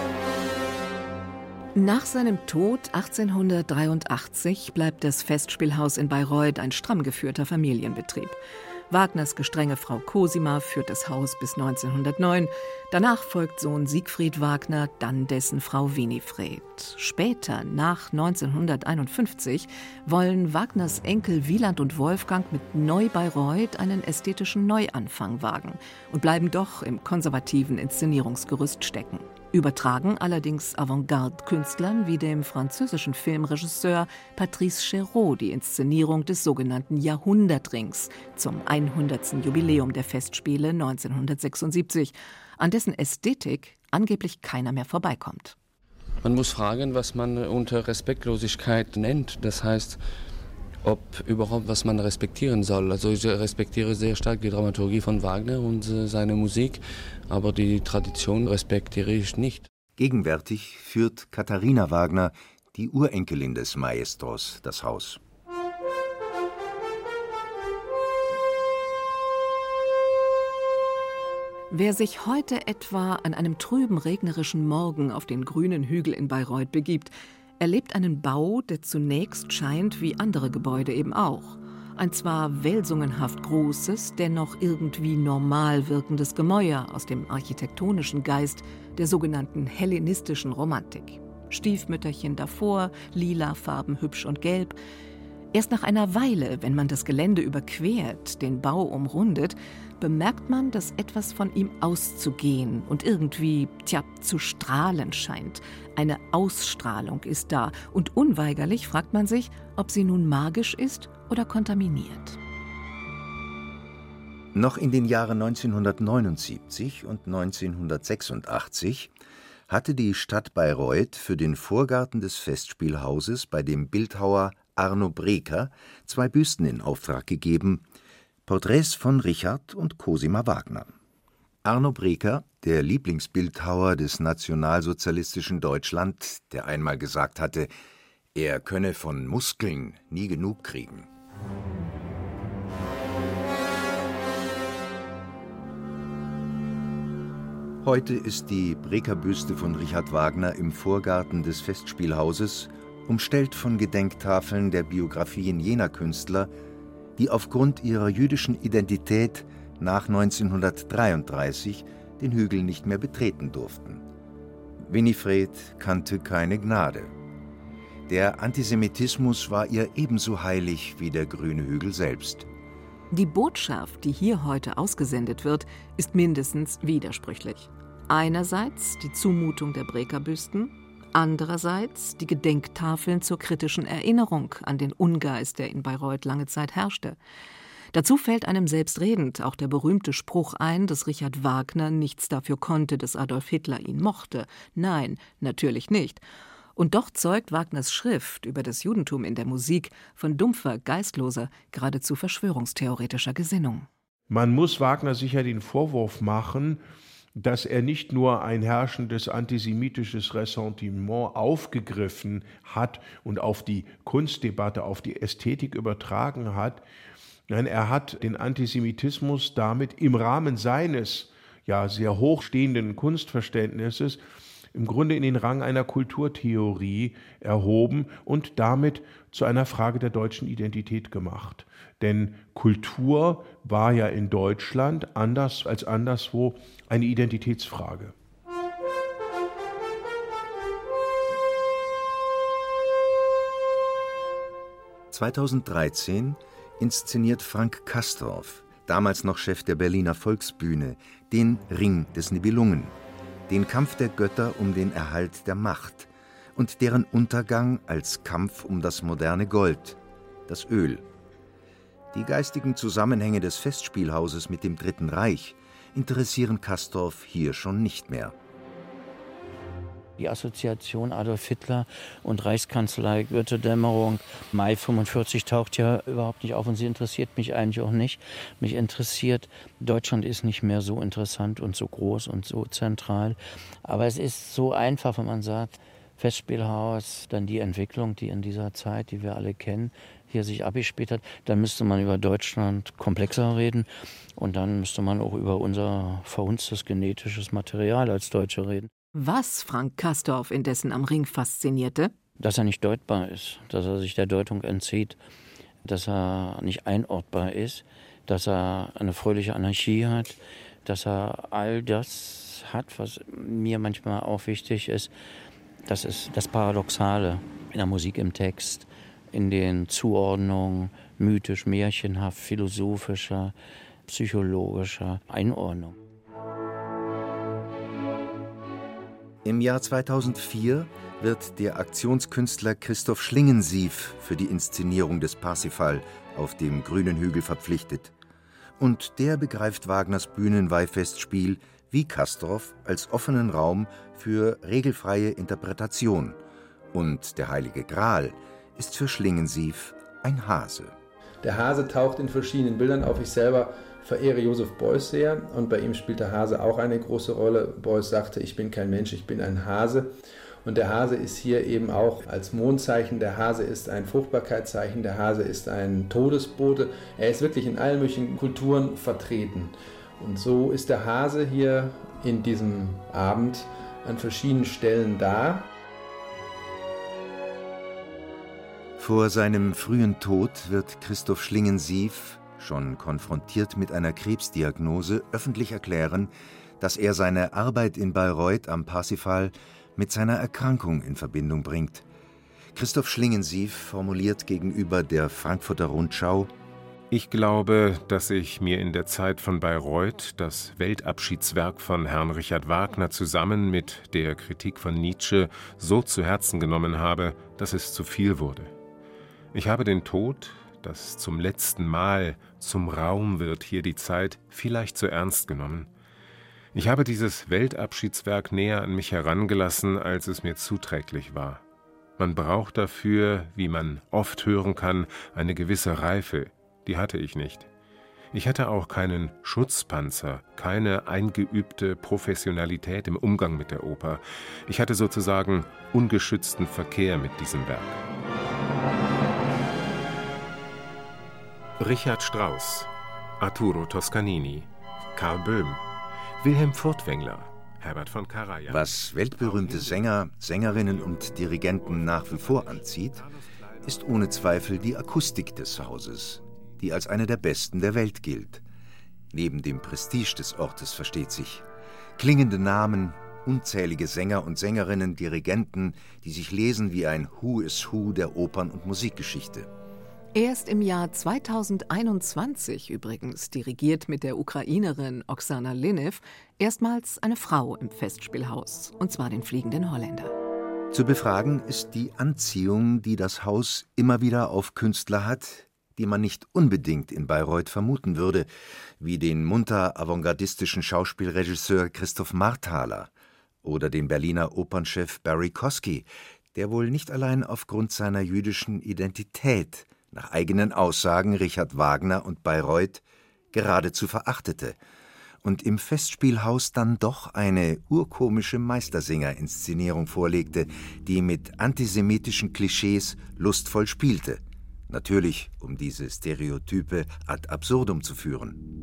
Nach seinem Tod 1883 bleibt das Festspielhaus in Bayreuth ein stramm geführter Familienbetrieb. Wagners gestrenge Frau Cosima führt das Haus bis 1909. Danach folgt Sohn Siegfried Wagner, dann dessen Frau Winifred. Später, nach 1951, wollen Wagners Enkel Wieland und Wolfgang mit Neu-Bayreuth einen ästhetischen Neuanfang wagen und bleiben doch im konservativen Inszenierungsgerüst stecken übertragen allerdings Avantgarde-Künstlern wie dem französischen Filmregisseur Patrice Chéreau die Inszenierung des sogenannten Jahrhundertrings zum 100. Jubiläum der Festspiele 1976, an dessen Ästhetik angeblich keiner mehr vorbeikommt. Man muss fragen, was man unter Respektlosigkeit nennt. Das heißt, ob überhaupt was man respektieren soll. Also ich respektiere sehr stark die Dramaturgie von Wagner und äh, seine Musik, aber die Tradition respektiere ich nicht. Gegenwärtig führt Katharina Wagner, die Urenkelin des Maestros, das Haus. Wer sich heute etwa an einem trüben regnerischen Morgen auf den grünen Hügel in Bayreuth begibt, erlebt einen Bau, der zunächst scheint wie andere Gebäude eben auch. Ein zwar welsungenhaft großes, dennoch irgendwie normal wirkendes Gemäuer aus dem architektonischen Geist der sogenannten hellenistischen Romantik. Stiefmütterchen davor, lila Farben hübsch und gelb. Erst nach einer Weile, wenn man das Gelände überquert, den Bau umrundet, bemerkt man, dass etwas von ihm auszugehen und irgendwie, tja, zu strahlen scheint. Eine Ausstrahlung ist da und unweigerlich fragt man sich, ob sie nun magisch ist oder kontaminiert. Noch in den Jahren 1979 und 1986 hatte die Stadt Bayreuth für den Vorgarten des Festspielhauses bei dem Bildhauer Arno Breker zwei Büsten in Auftrag gegeben, Porträts von Richard und Cosima Wagner. Arno Breker, der Lieblingsbildhauer des nationalsozialistischen Deutschland, der einmal gesagt hatte, er könne von Muskeln nie genug kriegen. Heute ist die Breker-Büste von Richard Wagner im Vorgarten des Festspielhauses, umstellt von Gedenktafeln der Biografien jener Künstler, die aufgrund ihrer jüdischen Identität nach 1933 den Hügel nicht mehr betreten durften. Winifred kannte keine Gnade. Der Antisemitismus war ihr ebenso heilig wie der grüne Hügel selbst. Die Botschaft, die hier heute ausgesendet wird, ist mindestens widersprüchlich. Einerseits die Zumutung der Brekerbüsten, andererseits die Gedenktafeln zur kritischen Erinnerung an den Ungeist, der in Bayreuth lange Zeit herrschte. Dazu fällt einem selbstredend auch der berühmte Spruch ein, dass Richard Wagner nichts dafür konnte, dass Adolf Hitler ihn mochte. Nein, natürlich nicht. Und doch zeugt Wagners Schrift über das Judentum in der Musik von dumpfer, geistloser, geradezu verschwörungstheoretischer Gesinnung. Man muss Wagner sicher den Vorwurf machen, dass er nicht nur ein herrschendes antisemitisches Ressentiment aufgegriffen hat und auf die Kunstdebatte, auf die Ästhetik übertragen hat, nein, er hat den Antisemitismus damit im Rahmen seines ja sehr hochstehenden Kunstverständnisses im Grunde in den Rang einer Kulturtheorie erhoben und damit zu einer Frage der deutschen Identität gemacht. Denn Kultur war ja in Deutschland anders als anderswo eine Identitätsfrage. »2013 inszeniert Frank Kastorf, damals noch Chef der Berliner Volksbühne, den Ring des Nibelungen, den Kampf der Götter um den Erhalt der Macht und deren Untergang als Kampf um das moderne Gold, das Öl. Die geistigen Zusammenhänge des Festspielhauses mit dem Dritten Reich interessieren Kastorf hier schon nicht mehr. Die Assoziation Adolf Hitler und Reichskanzlei Götterdämmerung Mai 45 taucht ja überhaupt nicht auf und sie interessiert mich eigentlich auch nicht. Mich interessiert, Deutschland ist nicht mehr so interessant und so groß und so zentral. Aber es ist so einfach, wenn man sagt, Festspielhaus, dann die Entwicklung, die in dieser Zeit, die wir alle kennen, hier sich abgespielt hat, dann müsste man über Deutschland komplexer reden und dann müsste man auch über unser verhunztes genetisches Material als Deutsche reden. Was Frank Kastorf indessen am Ring faszinierte? Dass er nicht deutbar ist, dass er sich der Deutung entzieht, dass er nicht einortbar ist, dass er eine fröhliche Anarchie hat, dass er all das hat, was mir manchmal auch wichtig ist. Das ist das Paradoxale in der Musik, im Text, in den Zuordnungen, mythisch, märchenhaft, philosophischer, psychologischer Einordnung. Im Jahr 2004 wird der Aktionskünstler Christoph Schlingensief für die Inszenierung des Parsifal auf dem Grünen Hügel verpflichtet. Und der begreift Wagners Bühnenweihfestspiel wie Castorf als offenen Raum für regelfreie Interpretation. Und der Heilige Gral ist für Schlingensief ein Hase. Der Hase taucht in verschiedenen Bildern auf. Ich selber verehre Josef Beuys sehr und bei ihm spielt der Hase auch eine große Rolle. Beuys sagte, ich bin kein Mensch, ich bin ein Hase. Und der Hase ist hier eben auch als Mondzeichen. Der Hase ist ein Fruchtbarkeitszeichen. Der Hase ist ein Todesbote. Er ist wirklich in allen möglichen Kulturen vertreten. Und so ist der Hase hier in diesem Abend an verschiedenen Stellen da. Vor seinem frühen Tod wird Christoph Schlingensief schon konfrontiert mit einer Krebsdiagnose, öffentlich erklären, dass er seine Arbeit in Bayreuth am Parsifal mit seiner Erkrankung in Verbindung bringt. Christoph Schlingensief formuliert gegenüber der Frankfurter Rundschau Ich glaube, dass ich mir in der Zeit von Bayreuth das Weltabschiedswerk von Herrn Richard Wagner zusammen mit der Kritik von Nietzsche so zu Herzen genommen habe, dass es zu viel wurde. Ich habe den Tod, das zum letzten Mal zum Raum wird hier die Zeit, vielleicht zu ernst genommen. Ich habe dieses Weltabschiedswerk näher an mich herangelassen, als es mir zuträglich war. Man braucht dafür, wie man oft hören kann, eine gewisse Reife, die hatte ich nicht. Ich hatte auch keinen Schutzpanzer, keine eingeübte Professionalität im Umgang mit der Oper. Ich hatte sozusagen ungeschützten Verkehr mit diesem Werk. Richard Strauss, Arturo Toscanini, Karl Böhm, Wilhelm Furtwängler, Herbert von Karajan. Was weltberühmte Sänger, Sängerinnen und Dirigenten nach wie vor anzieht, ist ohne Zweifel die Akustik des Hauses, die als eine der besten der Welt gilt. Neben dem Prestige des Ortes versteht sich. Klingende Namen, unzählige Sänger und Sängerinnen, Dirigenten, die sich lesen wie ein Who is Who der Opern- und Musikgeschichte. Erst im Jahr 2021 übrigens dirigiert mit der Ukrainerin Oksana Linev erstmals eine Frau im Festspielhaus, und zwar den fliegenden Holländer. Zu befragen ist die Anziehung, die das Haus immer wieder auf Künstler hat, die man nicht unbedingt in Bayreuth vermuten würde, wie den munter avantgardistischen Schauspielregisseur Christoph Marthaler oder den Berliner Opernchef Barry Kosky, der wohl nicht allein aufgrund seiner jüdischen Identität nach eigenen Aussagen Richard Wagner und Bayreuth geradezu verachtete und im Festspielhaus dann doch eine urkomische Meistersinger-Inszenierung vorlegte, die mit antisemitischen Klischees lustvoll spielte. Natürlich, um diese Stereotype ad absurdum zu führen.